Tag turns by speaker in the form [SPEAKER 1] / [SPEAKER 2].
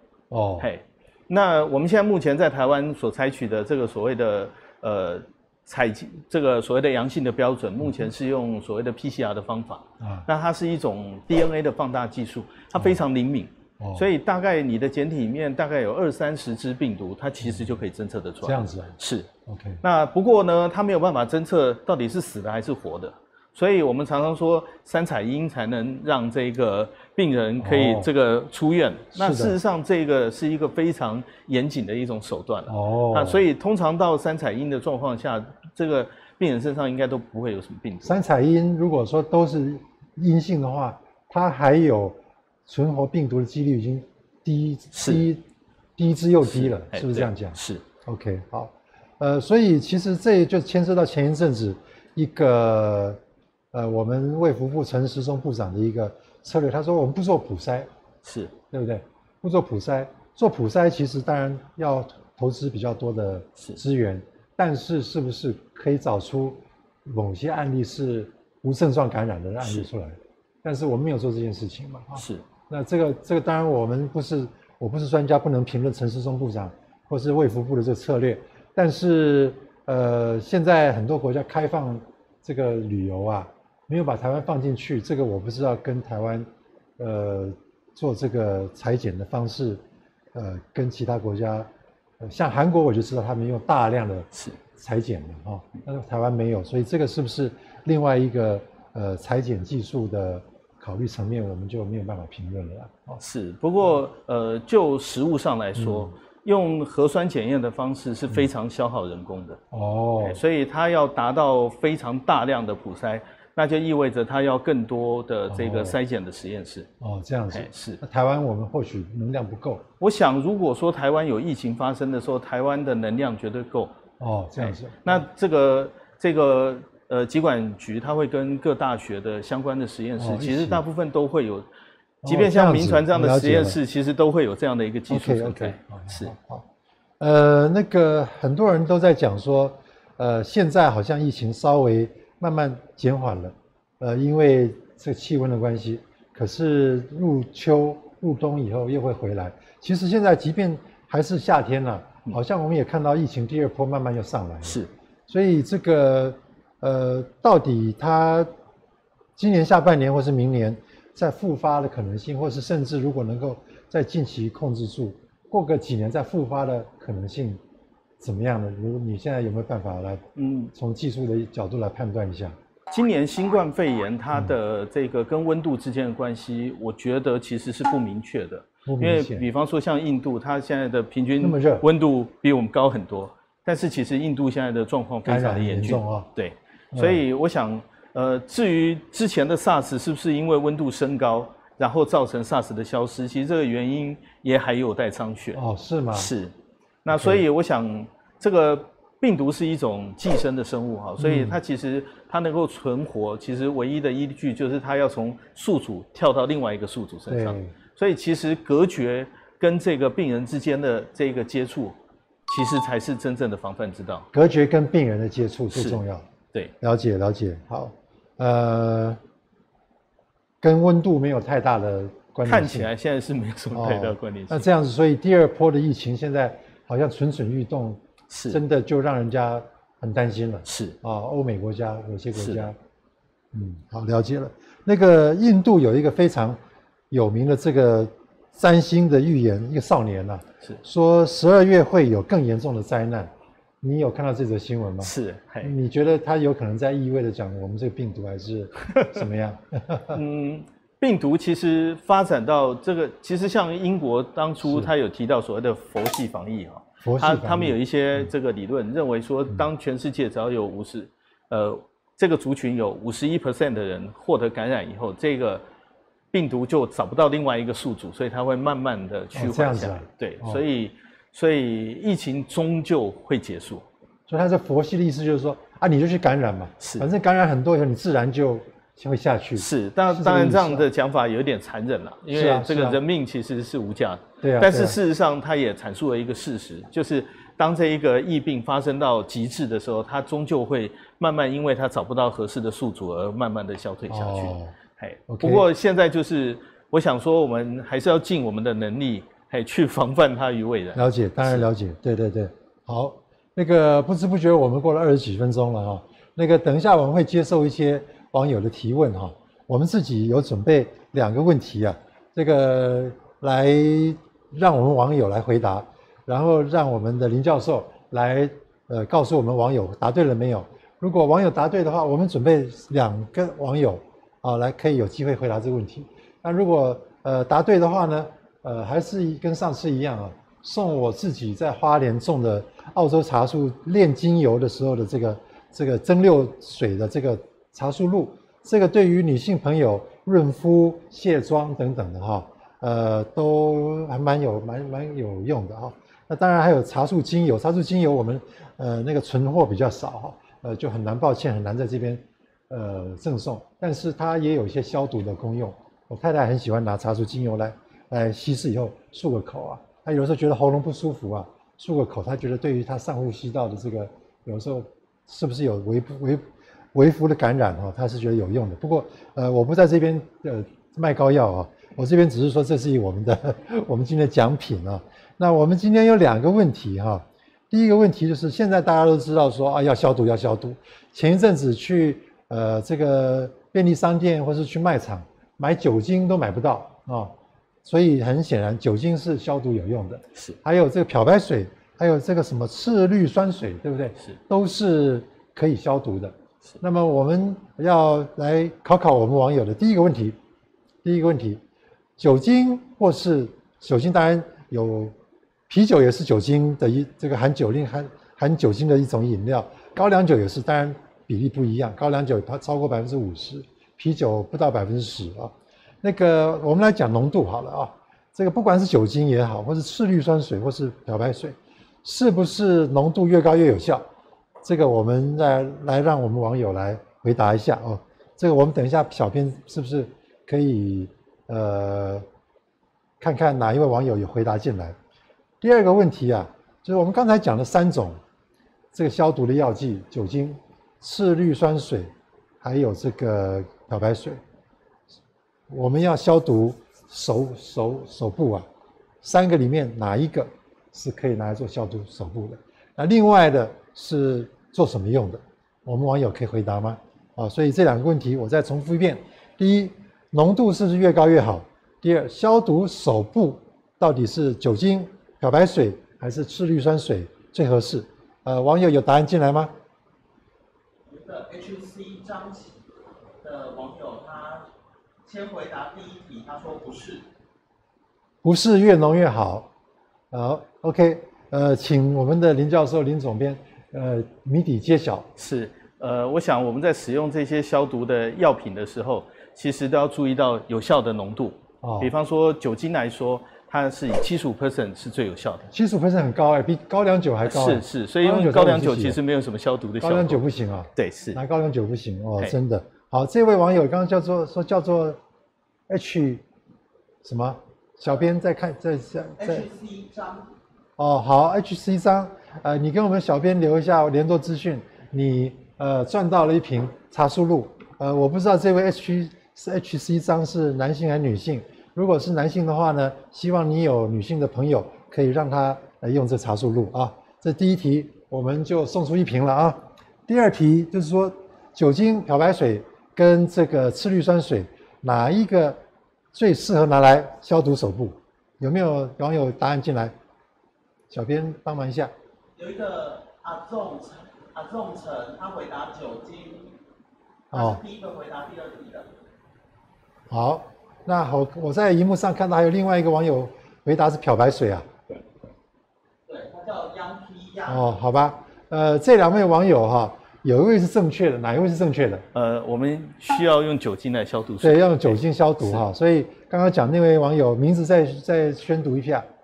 [SPEAKER 1] 哦，嘿，那我们现在目前在台湾所采取的这个所谓的呃采这个所谓的阳性的标准，目前是用所谓的 PCR 的方法。啊，那它是一种 DNA 的放大技术，它非常灵敏。哦。所以大概你的简体里面大概有二三十只病毒，它其实就可以侦测得出来。
[SPEAKER 2] 这样子
[SPEAKER 1] 是。
[SPEAKER 2] OK。
[SPEAKER 1] 那不过呢，它没有办法侦测到底是死的还是活的，所以我们常常说三彩阴才能让这个病人可以这个出院。那事实上这个是一个非常严谨的一种手段哦。那所以通常到三彩阴的状况下，这个病人身上应该都不会有什么病毒。
[SPEAKER 2] 三彩阴如果说都是阴性的话，它还有。存活病毒的几率已经低低低之又低了，是不是这样讲？
[SPEAKER 1] 是
[SPEAKER 2] ，OK，好，呃，所以其实这就牵涉到前一阵子一个呃，我们卫福部陈时中部长的一个策略，他说我们不做普筛，
[SPEAKER 1] 是
[SPEAKER 2] 对不对？不做普筛，做普筛其实当然要投资比较多的资源，但是是不是可以找出某些案例是无症状感染的案例出来？但是我们没有做这件事情嘛？
[SPEAKER 1] 是。
[SPEAKER 2] 那这个这个当然我们不是我不是专家，不能评论陈时中部长或是卫福部的这个策略。但是呃，现在很多国家开放这个旅游啊，没有把台湾放进去，这个我不知道跟台湾呃做这个裁剪的方式，呃，跟其他国家，呃像韩国我就知道他们用大量的裁剪的哈，但是台湾没有，所以这个是不是另外一个呃裁剪技术的？考虑层面，我们就没有办法评论了。
[SPEAKER 1] 哦，是，不过呃，就实物上来说，用核酸检验的方式是非常消耗人工的。哦，所以它要达到非常大量的普筛，那就意味着它要更多的这个筛检的实验室。
[SPEAKER 2] 哦，这样子
[SPEAKER 1] 是。
[SPEAKER 2] 那台湾我们或许能量不够。
[SPEAKER 1] 我想，如果说台湾有疫情发生的时候，台湾的能量绝对够。
[SPEAKER 2] 哦，这样子。
[SPEAKER 1] 那这个这个。呃，疾管局它会跟各大学的相关的实验室，其实大部分都会有，即便像民传这样的实验室，其实都会有这样的一个技术存在。是好，
[SPEAKER 2] 呃，那个很多人都在讲说，呃，现在好像疫情稍微慢慢减缓了，呃，因为这气温的关系，可是入秋入冬以后又会回来。其实现在即便还是夏天了，好像我们也看到疫情第二波慢慢又上来了。
[SPEAKER 1] 是，
[SPEAKER 2] 所以这个。呃，到底它今年下半年或是明年再复发的可能性，或是甚至如果能够在近期控制住，过个几年再复发的可能性怎么样呢？如你现在有没有办法来，嗯，从技术的角度来判断一下？
[SPEAKER 1] 今年新冠肺炎它的这个跟温度之间的关系，我觉得其实是不明确的，
[SPEAKER 2] 因为
[SPEAKER 1] 比方说像印度，它现在的平均
[SPEAKER 2] 那么热
[SPEAKER 1] 温度比我们高很多，但是其实印度现在的状况非常的严
[SPEAKER 2] 重啊，
[SPEAKER 1] 对。所以我想，呃，至于之前的 SARS 是不是因为温度升高，然后造成 SARS 的消失，其实这个原因也还有待商榷。
[SPEAKER 2] 哦，是吗？
[SPEAKER 1] 是。那所以我想，这个病毒是一种寄生的生物哈，所以它其实它能够存活，其实唯一的依据就是它要从宿主跳到另外一个宿主身上。所以其实隔绝跟这个病人之间的这个接触，其实才是真正的防范之道。
[SPEAKER 2] 隔绝跟病人的接触最重要。
[SPEAKER 1] 对，
[SPEAKER 2] 了解了解，好，呃，跟温度没有太大的关系。
[SPEAKER 1] 看起来现在是没有什么太大关联性。
[SPEAKER 2] 那这样子，所以第二波的疫情现在好像蠢蠢欲动，
[SPEAKER 1] 是
[SPEAKER 2] 真的就让人家很担心了。
[SPEAKER 1] 是
[SPEAKER 2] 啊，欧美国家有些国家，嗯，好了解了。那个印度有一个非常有名的这个占星的预言，一个少年呐，
[SPEAKER 1] 是
[SPEAKER 2] 说十二月会有更严重的灾难。你有看到这则新闻吗？
[SPEAKER 1] 是，
[SPEAKER 2] 你觉得他有可能在意味着讲我们这个病毒还是什么样？
[SPEAKER 1] 嗯，病毒其实发展到这个，其实像英国当初他有提到所谓的佛系防疫哈，
[SPEAKER 2] 佛系，
[SPEAKER 1] 他他们有一些这个理论认为说，当全世界只要有五十，呃，这个族群有五十一 percent 的人获得感染以后，这个病毒就找不到另外一个宿主，所以它会慢慢的趋缓下来。对，所以。所以疫情终究会结束，
[SPEAKER 2] 所以他这佛系的意思就是说啊，你就去感染嘛，是，反正感染很多以后，你自然就会下去。
[SPEAKER 1] 是，当当然这样的讲法有点残忍了，因为这个人命其实是无价的。
[SPEAKER 2] 对啊。
[SPEAKER 1] 但是事实上，他也阐述了一个事实，就是当这一个疫病发生到极致的时候，它终究会慢慢，因为它找不到合适的宿主而慢慢的消退下去。哎，不过现在就是我想说，我们还是要尽我们的能力，哎，去防范它于未然。
[SPEAKER 2] 了解，当然了解。对对对，好，那个不知不觉我们过了二十几分钟了哈。那个等一下我们会接受一些网友的提问哈。我们自己有准备两个问题啊，这个来让我们网友来回答。然后让我们的林教授来，呃，告诉我们网友答对了没有？如果网友答对的话，我们准备两个网友啊，来可以有机会回答这个问题。那如果呃答对的话呢，呃，还是跟上次一样啊，送我自己在花莲种的澳洲茶树炼精油的时候的这个这个蒸馏水的这个茶树露，这个对于女性朋友润肤、卸妆等等的哈，呃，都还蛮有蛮蛮有用的哈。那当然还有茶树精油，茶树精油我们呃那个存货比较少哈，呃就很难，抱歉很难在这边呃赠送，但是它也有一些消毒的功用。我太太很喜欢拿茶树精油来来稀释以后漱个口啊，她有时候觉得喉咙不舒服啊，漱个口，她觉得对于她上呼吸道的这个有时候是不是有微微微服的感染哦，他是觉得有用的。不过呃我不在这边呃卖膏药啊，我这边只是说这是我们的 我们今天的奖品啊。那我们今天有两个问题哈，第一个问题就是现在大家都知道说啊要消毒要消毒，前一阵子去呃这个便利商店或是去卖场买酒精都买不到啊，所以很显然酒精是消毒有用的，
[SPEAKER 1] 是。
[SPEAKER 2] 还有这个漂白水，还有这个什么次氯酸水，对不对？
[SPEAKER 1] 是，
[SPEAKER 2] 都是可以消毒的。那么我们要来考考我们网友的第一个问题，第一个问题，酒精或是酒精当然有。啤酒也是酒精的一这个含酒令含含酒精的一种饮料，高粱酒也是，当然比例不一样，高粱酒它超过百分之五十，啤酒不到百分之十啊。那个我们来讲浓度好了啊，这个不管是酒精也好，或是次氯酸水或是漂白水，是不是浓度越高越有效？这个我们来来让我们网友来回答一下哦。这个我们等一下小编是不是可以呃看看哪一位网友有回答进来？第二个问题啊，就是我们刚才讲的三种这个消毒的药剂：酒精、次氯酸水，还有这个漂白水。我们要消毒手手手部啊，三个里面哪一个是可以拿来做消毒手部的？那另外的是做什么用的？我们网友可以回答吗？啊，所以这两个问题我再重复一遍：第一，浓度是不是越高越好？第二，消毒手部到底是酒精？漂白水还是次氯酸水最合适？呃，网友有答案进来吗？
[SPEAKER 3] 一个 HC 张琪的网友，他先回答第一题，他说不是，
[SPEAKER 2] 不是越浓越好。好，OK，呃，请我们的林教授、林总编，呃，谜底揭晓。
[SPEAKER 1] 是，呃，我想我们在使用这些消毒的药品的时候，其实都要注意到有效的浓度。哦，比方说酒精来说。它是以七十五 percent 是最有效的，
[SPEAKER 2] 七十五 percent 很高哎，比高粱酒还高。
[SPEAKER 1] 是是，所以用高粱酒其实没有什么消毒的效果。
[SPEAKER 2] 高粱酒不行啊？
[SPEAKER 1] 对，是
[SPEAKER 2] 拿高粱酒不行哦，真的。好，这位网友刚刚叫做说叫做 H 什么？小编在看在在
[SPEAKER 3] 在。HC 张。
[SPEAKER 2] 哦，好，HC 张，呃，你跟我们小编留一下联络资讯，你呃赚到了一瓶茶树露，呃，我不知道这位 H 是 HC 张是男性还是女性。如果是男性的话呢，希望你有女性的朋友可以让他来用这茶树露啊。这第一题我们就送出一瓶了啊。第二题就是说，酒精漂白水跟这个次氯酸水哪一个最适合拿来消毒手部？有没有网友答案进来？小编帮忙一下。
[SPEAKER 3] 有一个阿仲成，阿仲成他回答酒精，他是第一个回答第二题的。
[SPEAKER 2] 好。那好，我在荧幕上看到还有另外一个网友回答是漂白水啊。
[SPEAKER 3] 对，他叫央 P 央。
[SPEAKER 2] 哦，好吧，呃，这两位网友哈，有一位是正确的，哪一位是正确的？
[SPEAKER 1] 呃，我们需要用酒精来消毒。
[SPEAKER 2] 对，要用酒精消毒哈。所以刚刚讲那位网友名字再再宣读一下。